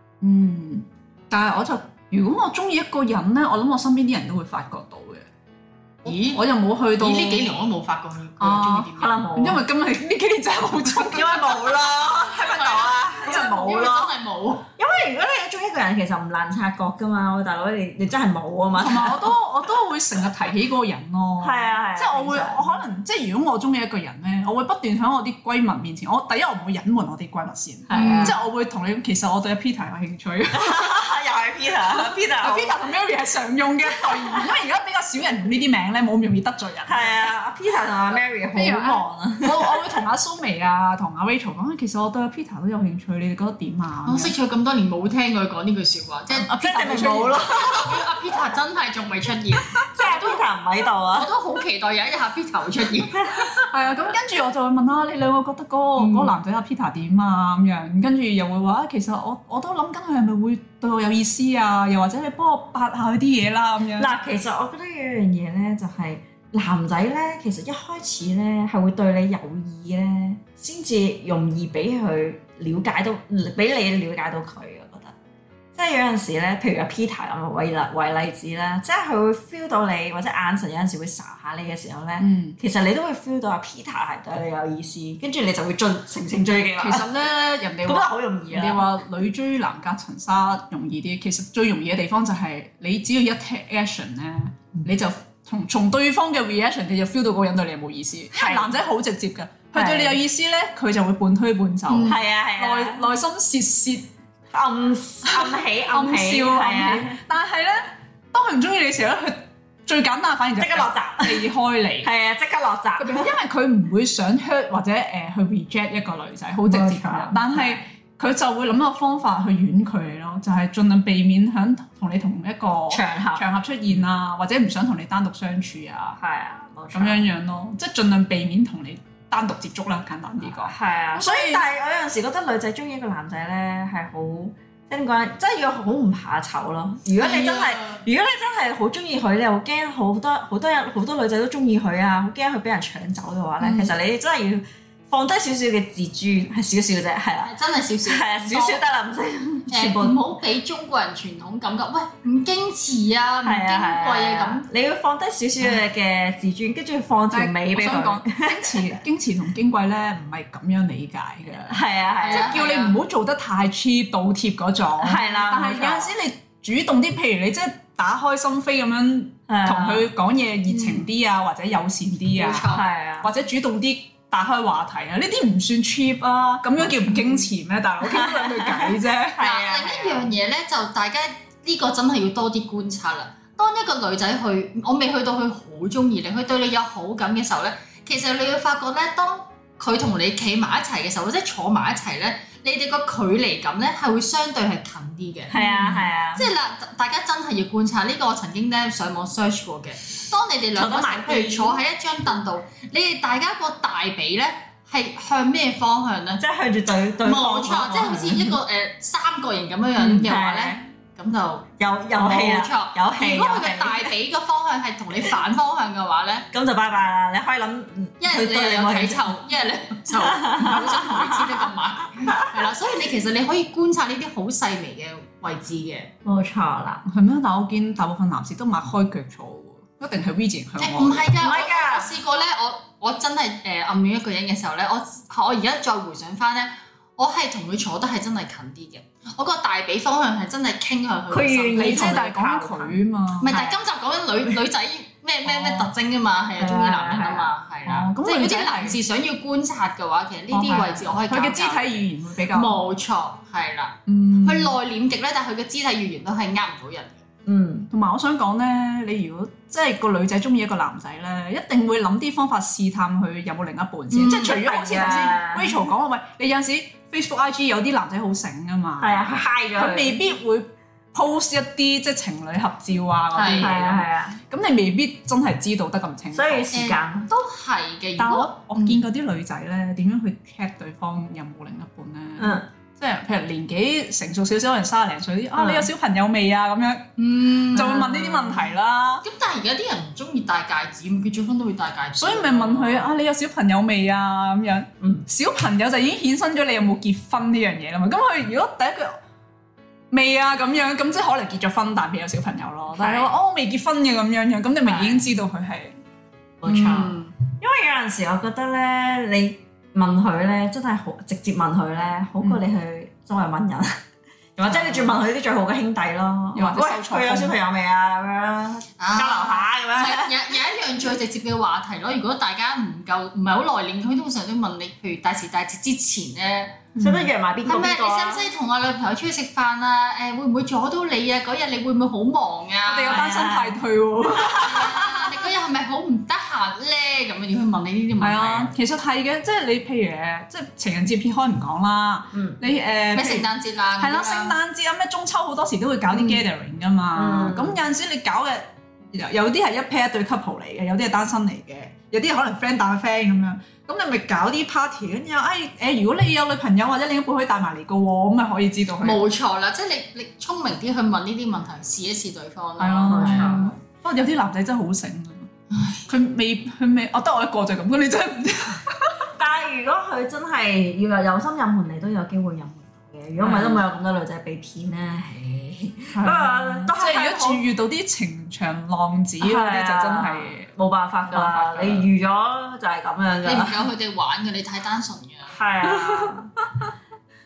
嗯，但係我就如果我中意一個人咧，我諗我身邊啲人都會發覺到嘅，咦？我又冇去到咦？呢幾年我都冇發覺佢佢中意啲咩哦可能冇，因 為今 日呢幾年真係好中意因為冇咯，聽唔到啊，因為因為冇咯。真係冇。啊因為為如果你中意一個人，其實唔難察覺噶嘛，喂大佬你你真係冇啊嘛，同埋我都我都會成日提起嗰個人咯。係啊係啊，即係我會，正常我可能即係如果我中意一個人咧，我會不斷喺我啲閨蜜面前，我第一我唔會隱瞞我啲閨蜜先，係啊即係我會同你，其實我對 Peter 有興趣又係 啊 Peter，Peter ，Peter 同 Mary 係常用嘅代言，因為而家比較少人用呢啲名咧，冇咁容易得罪人。係啊，阿 Peter 同阿 Mary 好忙啊，我我會同阿蘇眉啊，同阿 Rachel 講，其實我對阿 Peter 都有興趣，你哋覺得點嗯啊？我識咗佢咁多年冇聽過佢講呢句説話，即係阿即 Peter 係證明冇咯，阿 Peter 真係仲未 出現，即係 Peter 唔喺度啊我。都好期待有一日阿 Peter 會出現。係啊，咁跟住我就會問啦，你兩個覺得嗰、個嗰個男仔阿 Peter 點啊咁樣，跟住又會話啊其實我我都諗緊佢係咪會對我有意思啊，又或者你幫我八下佢啲嘢啦咁樣。嗱，其實我覺得有一樣嘢咧，就係、男仔咧，其實一開始咧係會對你有意咧，先至容易俾佢了解到，俾你了解到佢。我覺得，即係有陣時咧，譬如阿 Peter 咁啊為例為例子啦，即係佢會 feel 到你，或者眼神有陣時會睄下你嘅時候咧，嗯。其實你都會 feel 到阿 Peter 係對你有意思，跟住你就會進乘勝追擊啦。其實咧，人哋咁 就話好容易啊人哋啦。話女追男隔層沙容易啲，其實最容易嘅地方就係你只要一 take action 咧，你就從從對方嘅 reaction 你就 feel 到嗰個人對你有冇意思。因為男仔好直接㗎，佢對你有意思咧，佢就會半推半就，嗯係啊係內啊，內心竊竊暗暗起暗暗起，笑係暗啊，喜。但係咧，當佢唔中意你嘅時候咧，佢最簡單反而就即刻落閘。避開你。係啊，即刻落閘。因為佢唔會想 hurt 或者誒、呃去 reject 一個女仔，好直接咁冇錯樣。但係佢就會諗個方法去遠距離咯，就係、盡量避免響同你同一個場合場合出現啊，或者唔想同你單獨相處啊，係啊，冇咁樣樣咯，即係盡量避免同你單獨接觸啦，簡單啲講。係啊，所所以以但係我有陣時覺得女仔中意一個男仔咧係好即係點講咧，真係要好唔怕醜咯。如果啊你真係，如果你真係好中意佢，你又驚好多好多人好多女仔都中意佢啊，好驚佢俾人搶走嘅話咧，嗯其實你真係要放低少少嘅自尊，係少少啫，係啦，真係少少，係啊，少少得啦，唔使全部誒唔好俾中國人傳統感覺，喂唔矜持啊，唔矜係啊貴係啊啊，你要放低少少嘅自尊，跟住放條但係尾俾我想佢講，，矜 持矜持同矜貴咧唔係咁樣理解嘅，係啊係即啊，係叫你唔好做得太 cheap 倒貼嗰種。係啊啦，但係有陣時時你主動啲，譬如你即係打開心扉咁樣。同佢講嘢熱情啲啊，或者友善啲啊嗯冇啊，錯。係啊。或者主動啲打開話題啊，呢啲唔算 cheap 啊，咁樣叫唔矜嗯持咩？大佬傾咗兩句偈 啫，係啊嗱，另一樣嘢咧，就大家呢個真係要多啲觀察啦。當一個女仔去，我未去到佢好中意你，佢對你有好感嘅時候咧，其實你會發覺咧，當佢同你企埋一齊嘅時候，或者坐埋一齊咧，你哋個距離感咧係會相對係近啲嘅。係啊係啊，即係嗱，大家真係要觀察呢、個，我曾經咧上網 search 過嘅。當你哋兩個坐得埋譬如坐喺一張凳度，你哋大家個大髀咧係向咩方向咧？即係向住對 對冇方錯，即係好似一個誒、呃三角形咁樣嗯樣嘅話咧，咁就有有氣冇啊，錯。有氣如果佢嘅有大髀個方向係同你反方向嘅話咧，氣，咁就拜拜啦。你可以諗，因為你又有體臭，因為你 就好想同你黐得咁埋，係啦。所以你其實你可以觀察呢啲好細微嘅位置嘅，冇錯啦。係咩？但我見大部分男士都擘開腳坐喎，一定係 V 字形向誒外。唔係㗎，啊唔係㗎我我試過咧，我我真係誒暗戀一個人嘅時候咧，我我而家再回想翻咧，我係同佢坐得係真係近啲嘅，我個大髀方向係真係傾向佢個佢心願你意即係但係講緊佢啊嘛唔係，。但係今集講 緊女女仔咩咩咩特徵啊嘛，係啊，中意男人啊嘛，係啦哦，咁即係女嗰仔哦啲男士想要觀察嘅話，其實呢啲位置我可以佢嘅肢體搞搞語言會比較，冇錯，係啦，嗯佢內斂極咧，但係佢嘅肢體語言都係呃唔到人嘅。嗯，同埋我想講咧，你如果即係個女仔中意一個男仔咧，一定會諗啲方法試探佢有冇另一半先，嗯即係除咗好似頭係啊先 Rachel 講話，喂，你有陣時 Facebook、IG 有啲男仔好醒噶嘛，係啊，佢 high 咗佢佢，未必會 post 一啲即係情侶合照啊嗰啲係啊嘢，係啊，咁你未必真係知道得咁清楚所。以時間都係嘅，但如果我我見過啲女仔咧點樣去 check 對方有冇另一半咧，嗯即係譬如年紀成熟少少，可能三零歲啲啊，嗯你有小朋友未啊咁樣，嗯就會問呢啲問題啦。咁但係而家啲人唔中意戴戒指，結咗婚都會戴戒指。所以咪問佢啊，你有小朋友未啊？咁樣，嗯小朋友就已經衍生咗你有冇結婚呢樣嘢啦嘛。咁佢如果第一句未啊咁樣，咁即係可能結咗婚但未有小朋友咯。但係我哦我未結婚嘅咁樣樣，咁你咪已經知道佢係 冇錯。嗯因為有陣時我覺得咧，你問佢咧，真係好直接問佢咧，好過你去周圍問人。或者你仲問佢啲最好嘅兄弟咯，又或者喂收錯佢有風小朋友未啊？咁樣啊交流下咁樣。有有一樣最直接嘅話題咯，如果大家唔夠唔係好內斂，佢通常都問你，譬如大時大節之前咧，使嗯唔使約埋邊個係咪邊你個啊？使唔使同我女朋友出去食飯啊？誒、會唔會阻到你啊？嗰日你會唔會好忙我啊？哋有單身派對喎。啊你嗰日係咪好唔得閒咧？咁樣要去問你呢啲問題。係啊，，其實係嘅，即係你譬如誒，即係情人節撇開唔講啦，嗯你誒咩聖誕節啊啦？係啦，咁樣聖誕節啊，咩中秋好多時都會搞啲嗯 gathering 噶嘛。嗯咁有陣時你搞嘅有有啲係一 pair 一對 couple 嚟嘅，有啲係單身嚟嘅，有啲可能 friend 打 friend 咁樣。咁你咪搞啲 party，跟住又誒誒，如果你有女朋友或者另一半可以帶埋嚟個喎，咁咪可以知道佢。冇錯啦，即係你你聰明啲去問呢啲問題，試一試對方啦。係啊冇錯係啊不過有啲男仔真係好醒啊，佢未佢未，哦我得我一個就係咁，咁你真係唔知。但係如果佢真係要有有心隱瞞你，都有機會隱瞞到嘅。如果唔係都冇有咁多女仔被騙咧。唉不 啊都即係係如好果遇到啲情場浪子嗰係啲啊就真係。冇辦法㗎冇啦辦法，㗎你預咗就係咁樣你㗎唔啦。夠佢哋玩嘅，你太單純嘅。係啊。